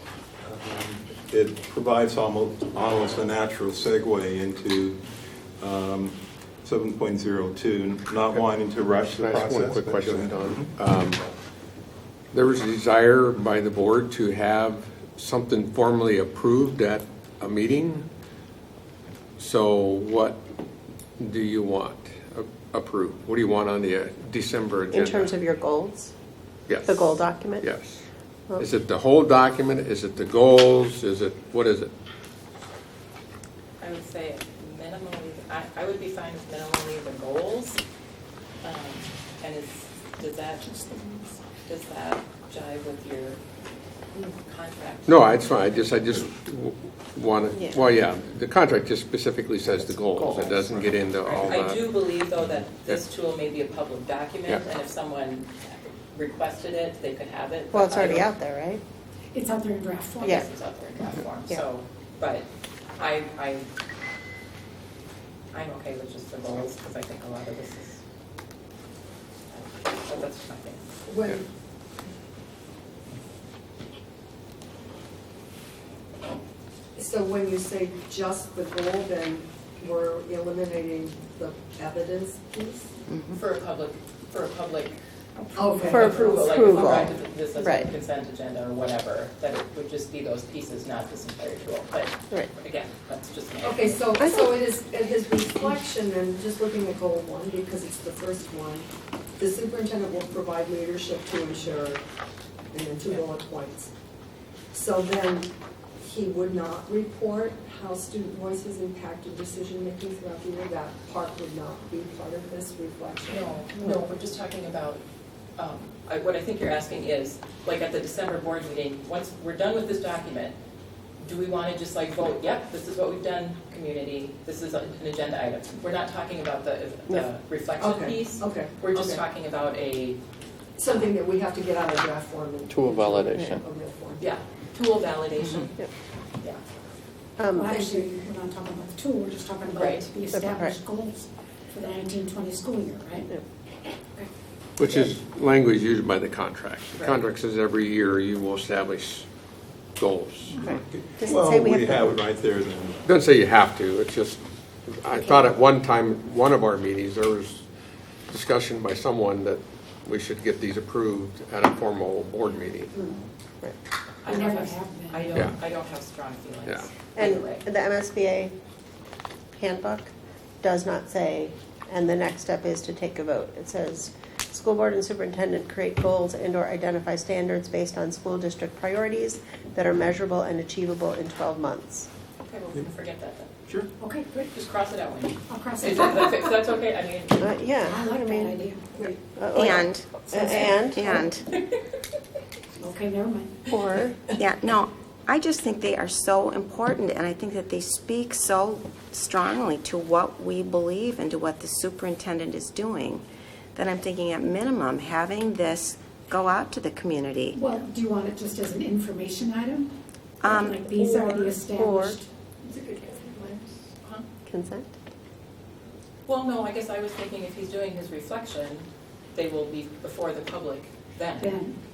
it provides almost, almost a natural segue into um, 7.02, not wanting to rush Can the I process. ask one quick but go question, ahead. Don? Um, There was a desire by the board to have something formally approved at a meeting. So what do you want a- approved? What do you want on the uh, December agenda? In terms of your goals, Yes. the goal document? Yes. Is it the whole document? Is it the goals? Is it, what is it? I would say minimally, I, I would be fine with minimally the goals. Um, And is, does that, does that jive with your contract? No, it's fine, I just, I just want Yeah. to, well, yeah, the contract just specifically says the goals. It Goals. doesn't get into all the. I do believe, though, that this tool may be a public document, Yeah. and if someone requested it, they could have it. Well, it's but I already don't- out there, right? It's out there in draft form. I Yeah. guess it's out there in draft form, Yeah. so, but I, I, I'm okay with just the goals, because I think a lot of this is, uh, but that's just my thing. When, So when you say just the goal, then we're eliminating the evidence piece? For a public, for a public. Okay. Mm-hmm. Oh, For approval, like if approval, we wanted This as a right. consent agenda or whatever, that it would just be those pieces, not this entire tool, but Right. again, that's just me. Okay, so, I so it is, it is reflection, and just looking at goal one, because it's the first one, the superintendent will provide leadership to ensure, and then two bullet points. So then, he would not report how student voices impacted decision-making throughout the year, that part would not be part of this reflection? No, no, we're just talking about, um, I- what I think you're asking is, like at the December board meeting, once we're done with this document, do we want to just like vote, yep, this is what we've done, community, this is an agenda item? We're not talking about the the No. reflection Okay, piece. okay. We're just okay. talking about a, Something that we have to get out of draft form and. Tool validation. A real form. yeah, tool validation. Mm-hmm. Yep. Yeah. well, Um, actually, we're not talking about the tool, we're just talking about Right. the established goals for the nineteen twenty school year, right? Yeah. Which is language used by the contract. The Right. contract says every year you will establish goals. right. Does it say Well, we we have have it right there then. Doesn't say you have to, it's just, I thought at one time, one of our meetings, there was discussion by someone that we should get these approved at a formal board meeting. to? right. I It don't never have, happened. I Yeah. don't, I don't have strong feelings. Yeah. either And way. the MSBA handbook does not say, and the next step is to take a vote. It says, "School board and superintendent create goals and/or identify standards based on school district priorities that are measurable and achievable in 12 months." Okay, well, we can forget that then. Sure. Okay, great, Just cross it out, Wendy. I'll cross If it out. that's- if that's okay, I mean, Uh, Yeah. I like I that mean, idea. uh, oh, yeah. And, Uh, And? and, Okay, never mind. Or, yeah, no, I just think they are so important, and I think that they speak so strongly to what we believe and to what the superintendent is doing, that I'm thinking at minimum, having this go out to the community. Well, do you want it just as an information item? Um, Like these are the established. consent? Well, no, I guess I was thinking if he's doing his reflection, they will be before the public then. Then,